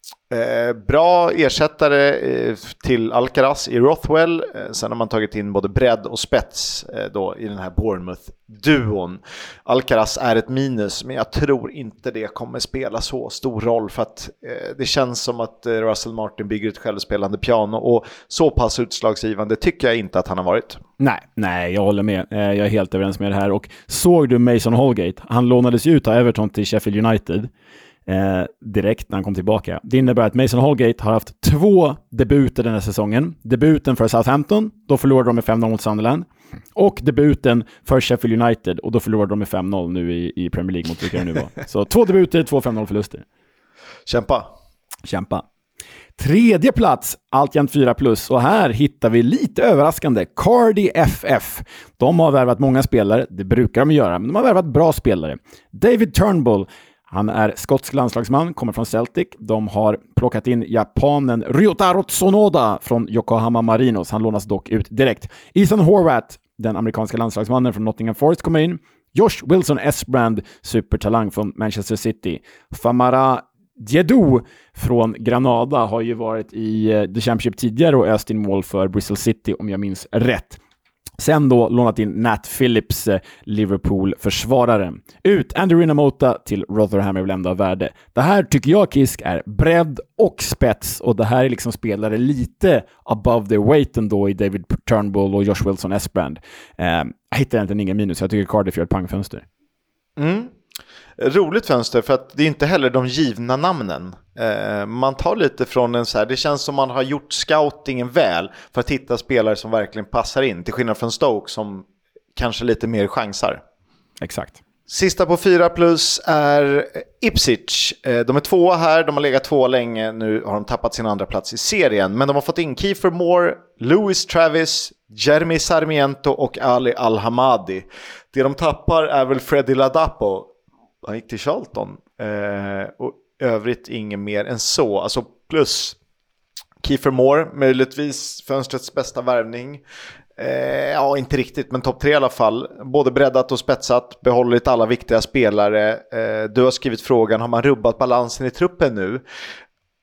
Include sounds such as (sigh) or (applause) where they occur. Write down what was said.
Eh, bra ersättare eh, till Alcaraz i Rothwell. Eh, sen har man tagit in både bredd och spets eh, då i den här Bournemouth-duon. Alcaraz är ett minus, men jag tror inte det kommer spela så stor roll för att eh, det känns som att eh, Russell Martin bygger ett självspelande piano och så pass utslagsgivande tycker jag inte att han har varit. Nej, nej, jag håller med. Jag är helt överens med det här. Och såg du Mason Holgate? Han lånades ju ut av Everton till Sheffield United eh, direkt när han kom tillbaka. Det innebär att Mason Holgate har haft två debuter den här säsongen. Debuten för Southampton, då förlorade de med 5-0 mot Sunderland. Och debuten för Sheffield United, och då förlorade de med 5-0 nu i, i Premier League mot vilka det nu var. (laughs) Så två debuter, två 5-0 förluster. Kämpa! Kämpa. Tredje plats, alltjämt 4 plus. Och här hittar vi lite överraskande Cardi FF. De har värvat många spelare, det brukar de göra, men de har värvat bra spelare. David Turnbull han är skotsk landslagsman, kommer från Celtic. De har plockat in japanen Ryotaro Tsunoda från Yokohama Marinos. Han lånas dock ut direkt. Ethan Horvath, den amerikanska landslagsmannen från Nottingham Forest, kommer in. Josh Wilson Esbrand, supertalang från Manchester City. Famara Diedu från Granada har ju varit i eh, The Championship tidigare och öst in mål för Bristol City om jag minns rätt. Sen då lånat in Nat Phillips, eh, Liverpool-försvarare. Ut Andy Rinamota till Rotherham är väl ändå av värde. Det här tycker jag, Kisk, är bredd och spets och det här är liksom spelare lite above their weight ändå i David Turnbull och Josh Wilson Esbrand. Eh, jag hittar egentligen inga minus, jag tycker Cardiff gör ett pangfönster. Mm roligt fönster för att det är inte heller de givna namnen. Eh, man tar lite från en så här, det känns som man har gjort scoutingen väl för att hitta spelare som verkligen passar in. Till skillnad från Stoke som kanske lite mer chansar. Exakt. Sista på 4 plus är Ipswich. Eh, de är tvåa här, de har legat tvåa länge, nu har de tappat sin andra plats i serien. Men de har fått in Kiefer Moore, Louis Travis, Jeremy Sarmiento och Ali Al-Hamadi. Det de tappar är väl Freddy Ladapo han gick till Charlton. Eh, och övrigt inget mer än så. Alltså plus Kiefer Moore, möjligtvis fönstrets bästa värvning. Eh, ja, inte riktigt, men topp tre i alla fall. Både breddat och spetsat, behållit alla viktiga spelare. Eh, du har skrivit frågan, har man rubbat balansen i truppen nu?